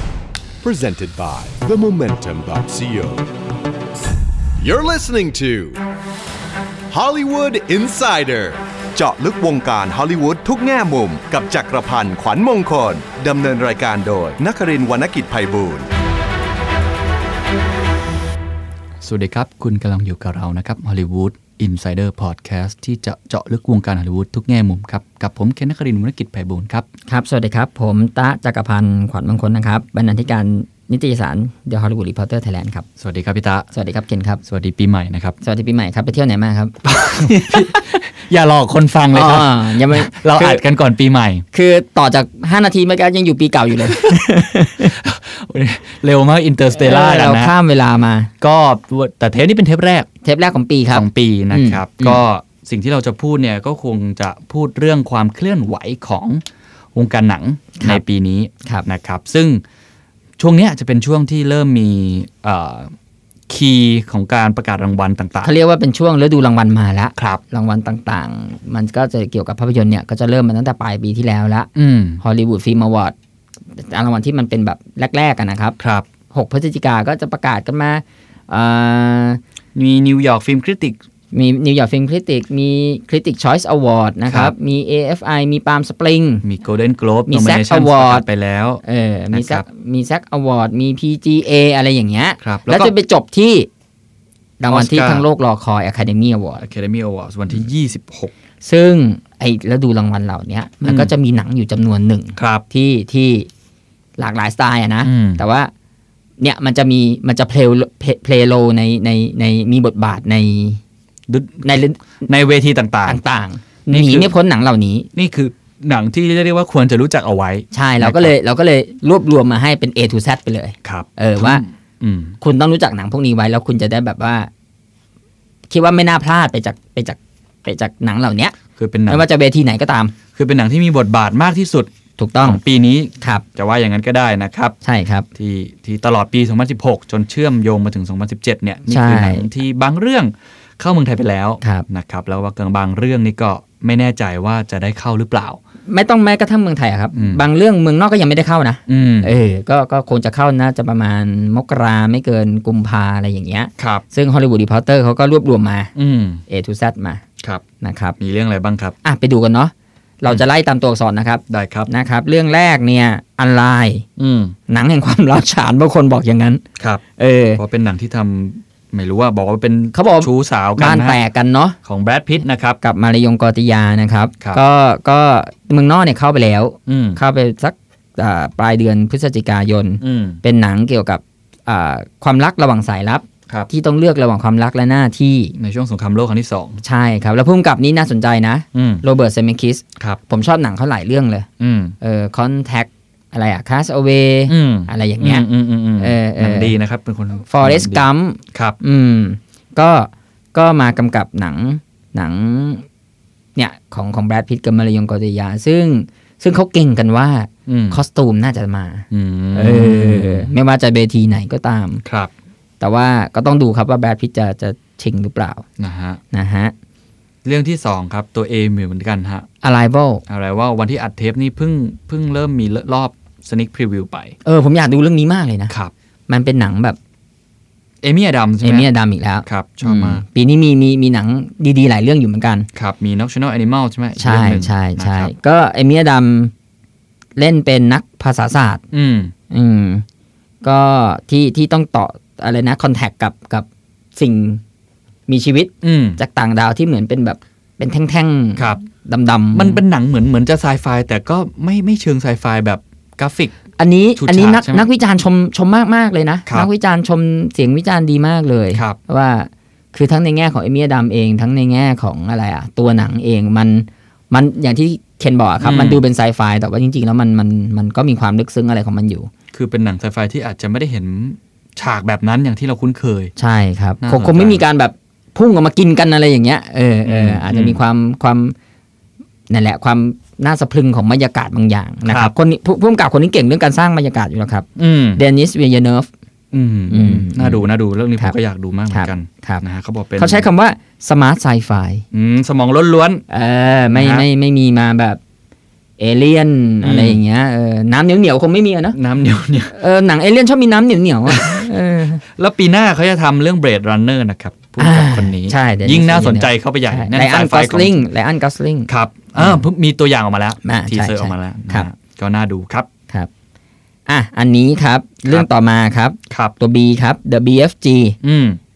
presented by themomentum.co. You're listening to Hollywood Insider เจาะลึกวงการฮอลลีวูดทุกแง่มุม กับจักรพันธ์ขวัญมงคล ดำเนินรายการโดยนักรินทร์วรรณกิจไพบูลย์ สวัสดีครับ คุณกำลังอยู่กับเรานะครับ Hollywood Insider Podcast ที่จะเจาะลึกวงการฮอลลีวูดทุกแง่มุมครับ กับผมเคนนักรินทร์วรรณกิจไพบูลย์ครับ ครับ สวัสดีครับ ผมตะจักรพันธ์ขวัญมงคลนะครับ บรรณาธิการนิตยสารเดอะฮอลลีวูดรีพอร์เตอร์ไทยแลนด์ครับ สวัสดีครับพี่ตา สวัสดีครับเคนครับ สวัสดีปีใหม่นะครับ สวัสดีปีใหม่ครับ ไปเที่ยวไหนมาครับ อย่า หลอกคนฟังเลยครับ อ๋อยังไม่ เรา คื อัดกันก่อนปีใหม่ คือต่อจาก 5 นาทีเมื่อกี้ยังอยู่ปีเก่าอยู่เลย เร็วมากอินเตอร์สเตล่า ออ กัน เรา นะ ข้ามเวลามา ก็แต่เทปนี้เป็นเทปแรก เทปแรกของปีครับ สองปีนะครับ อืม ก็สิ่งที่เราจะพูดเนี่ยก็คงจะพูดเรื่องความเคลื่อนไหวของวงการหนังในปีนี้นะครับ ซึ่งช่วงเนี้ยจะเป็นช่วงที่เริ่มมีคีย์ของการประกาศรางวัลต่าง เขาเรียกว่าเป็นช่วงฤดูรางวัลมาละ ๆ ครับ รางวัลต่างๆ มันก็จะเกี่ยวกับภาพยนตร์เนี่ยก็จะเริ่มมาตั้งแต่ปลายปีที่แล้วละ อืม ฮอลลีวูดฟิล์มอวอร์ดรางวัลที่มันเป็นแบบแรกๆกันนะครับ ครับ 6 พฤศจิกาก็จะประกาศกันมาเอ่อ มีนิวยอร์กฟิล์มคริติก มีนิวยอร์กฟิล์มคริติกมี Critic Choice Award นะค ครั รับ บ มี AFI มี Palm Spring มีโกลเด้นโกลบ มี SAG Award ไปแล้ว เออมีนะแซครับ กมีแซกอวอร์ดมี PGA อะไรอย่างเงี้ย ครับแล้ แล้ว ว ก็ จะไปจบที่ รางวัลที่ Oscar ทั้งโลกรอคอย Academy Award Academy Awards วันที่ 26 ซึ่งไอ้แล้วดูรางวัลเหล่าเนี้ยมัน อืม ก็จะมีหนังอยู่จำนวนหนึ่ง ครับ ที่ที่หลากหลายสไตล์อะนะ อืม แต่ว่าเนี่ยมันจะมีมันจะเพลย์เพลย์โลในในในมีบทบาทในในฤดู ในเวทีต่าง ต่างๆห นี่ นี คือ ไม่พ้นหนังเหล่านี้ ๆ นี่คือหนังที่เรียกว่าควรจะรู้จักเอาไว้ ใช่เราก็เลยเราก็เลยรวบรวมมาให้เป็น A to Z ไปเลย ครับ เออว่า อืม คุณต้องรู้จักหนังพวกนี้ไว้แล้วคุณจะได้แบบว่า คิดว่าไม่น่าพลาดไปจากไปจากไปจากหนังเหล่าเนี้ย คือเป็นหนัง ไม่ว่าจะเวทีไหนก็ตาม คือเป็นหนังที่มีบทบาทมากที่สุด ถูกต้อง ของปีนี้ ครับ จะว่าอย่างนั้นก็ได้นะครับ ใช่ครับ ที่ที่ตลอดปี 2016 จนเชื่อมโยงมาถึง 2017 เนี่ยนี่คือ ใช่ หนังที่บางเรื่องเข้าเมืองไทยไปแล้ว ครับ นะครับแล้วว่าบางเรื่องนี่ก็ไม่แน่ใจว่าจะได้เข้าหรือเปล่า ไม่ต้องแม้กระทั่งเมืองไทยอะครับ อืม บางเรื่องเมืองนอกก็ยังไม่ได้เข้านะ อืม เออก็ก็คงจะเข้าน่าจะประมาณมกราไม่เกินกุมภาอะไรอย่างเงี้ย ครับ ซึ่งฮอลลีวูดรีพอร์เตอร์เขาก็รวบรวมมา อืม A to Z มา ครับ นะครับ มีเรื่องอะไรบ้างครับ อ่ะไปดูกันเนาะเราจะไล่ตามตัวอักษรนะครับ ได้ครับ นะครับเรื่องแรกเนี่ยออนไลน์ อืม หนังแห่งความร้อนฉานบางคนบอกอย่างนั้น ครับ เออ เพราะเป็นหนังที่ทำไม่รู้ว่าบอกว่าเป็น เขาบอก ชู้สาวกั บ้าน นะ แตกกันเนาะ ของแบรดพิตต์นะครับ กับมารยงกอติยานะครับ ครับ ก็ก็เมืองนอกเนี่ยเข้าไปแล้ว อืม เข้าไปสักอ่าปลายเดือนพฤศจิกายน อืม เป็นหนังเกี่ยวกับอ่าความรักระหว่างสายลับ ครับ ที่ต้องเลือกระหว่างความรักและหน้าที่ ในช่วงสงครามโลกครั้งที่สอง ใช่ครับ แล้วพุ่มกับนี้น่าสนใจนะ อืม โรเบิร์ตเซมิคิส ครับ ผมชอบหนังเขาหลายเรื่องเลย อืม เออคอนแทคอะไรอะคาสเอเว อืม อะไรอย่างเงี้ย อืมอืมอืม เออเออ หนังดีนะครับ เป็นคน ฟอเรสกัม ครับ อืมก็ก็มากำกับหนังหนังเนี่ยของของแบรดพิตกับมารยงกอตยา ซึ่งซึ่งเขาเก่งกันว่า อืม คอสตูมน่าจะมา อืม เออไม่ว่าจะเบทีไหนก็ตาม ครับ แต่ว่าก็ต้องดูครับว่าแบรดพิตจะจะชิงหรือเปล่า นะฮะ นะฮะ เรื่องที่สองครับตัว A เหมือนกันฮะ Arrival อะไรว่าวันที่อัดเทปนี่เพิ่งเพิ่งเริ่มมีรอบสนิ p พรีวิวไป เออผมอยากดูเรื่องนี้มากเลยนะ ครับ มันเป็นหนังแบบ เอมี่อดัมใช่ เอ ไหม เมียดามอีกแล้ว ครับ ชอบมาก ปีนี้มีมีมีหนังดีๆ หลายเรื่องอยู่เหมือนกัน ครับมี National Animal ใช่ไหม ใช่ อีกเรื่องหนึ่ง ใช่ใช่ นะครับ ก็เอเมียดามเล่นเป็นนักภาษาศาสตร์ อืม อืมก็ที่ที่ต้องต่ออะไรนะคอนแทคกับกับสิ่งมีชีวิต อืม จากต่างดาวที่เหมือนเป็นแบบเป็นแท่ง ครับ ๆดำๆ มันเป็นหนังเหมือนเหมือนจะไซไฟแต่ก็ไม่ไม่เชิงไซไฟแบบกราฟิก อันนี้ ฉูด อันนี้นัก ฉาดใช่ไหม นักวิจารณ์ชมชมมากมากๆเลยนะ ครับ นักวิจารณ์ชมเสียงวิจารณ์ดีมากเลย ครับ ว่าคือทั้งในแง่ของเอเมียดามเอง ทั้งในแง่ของอะไรอะตัวหนังเองมันมันอย่างที่เคนบอกอะครับ อืม มันดูเป็นไซไฟแต่ว่าจริง ๆ แล้วมันมันมันก็มีความลึกซึ้งอะไรของมันอยู่ คือเป็นหนังไซไฟที่อาจจะไม่ได้เห็นฉากแบบนั้นอย่างที่เราคุ้นเคย ใช่ครับ น่า คสนงใจ คงไม่มีการแบบพุ่งออกมากินกันอะไรอย่างเงี้ยเออเออ ม ออาจจะมี อืม ความความนั่นแหละความน่าสะพรึงของบรรยากาศบางอย่างนะค ครั รับบ คนนี้ผู้ผู้กำกับคนนี้เก่งเรื่องการสร้างบรรยากาศอยู่แล้วครับ อืม เดนิสเวียเนฟ อืม อืม น่าดูน่าดูเรื่องนี้ผ ครั ม บ ก็อยากดูมากเหมือนกัน ครับ นะฮะเขาบอกเป็น เขาใช้คำว่าสมาร์ทไซไฟ อืมสมองล้วน เออไม่ นะฮะ ไม่ไม่มีมาแบบ เอเลี่ยน อืม อะไรอย่างเงี้ยเออน้ำเหนียวเหนียวๆคงไม่มีอะเนาะ น้ำเหนียวเนี่ย เออหนังเอเลี่ยนชอบมีน้ำเหนียวเหนียวๆอะเออ แล้วปีหน้าเขาจะทำเรื่อง Blade Runner นะครับผู้กำกับคนนี้ อ่าใช่เดี๋ยว ยิ่งน่า จะเห็น สนใจเข้าไปใหญ่ ไลออน ไฟ กอส ของ ลิงไลออนกอสลิง ครับอ่าเพิ่งมีตัวอย่างออกมาแล้ว อ่า ทีเซอร์ ใช่ ออกมาแล้ว ครับ นะฮะก็น่าดูครับ ครับอ่ะอันนี้ครับเรื่องต่อมาครับ ครับ ตัว B ครับ The BFG อืม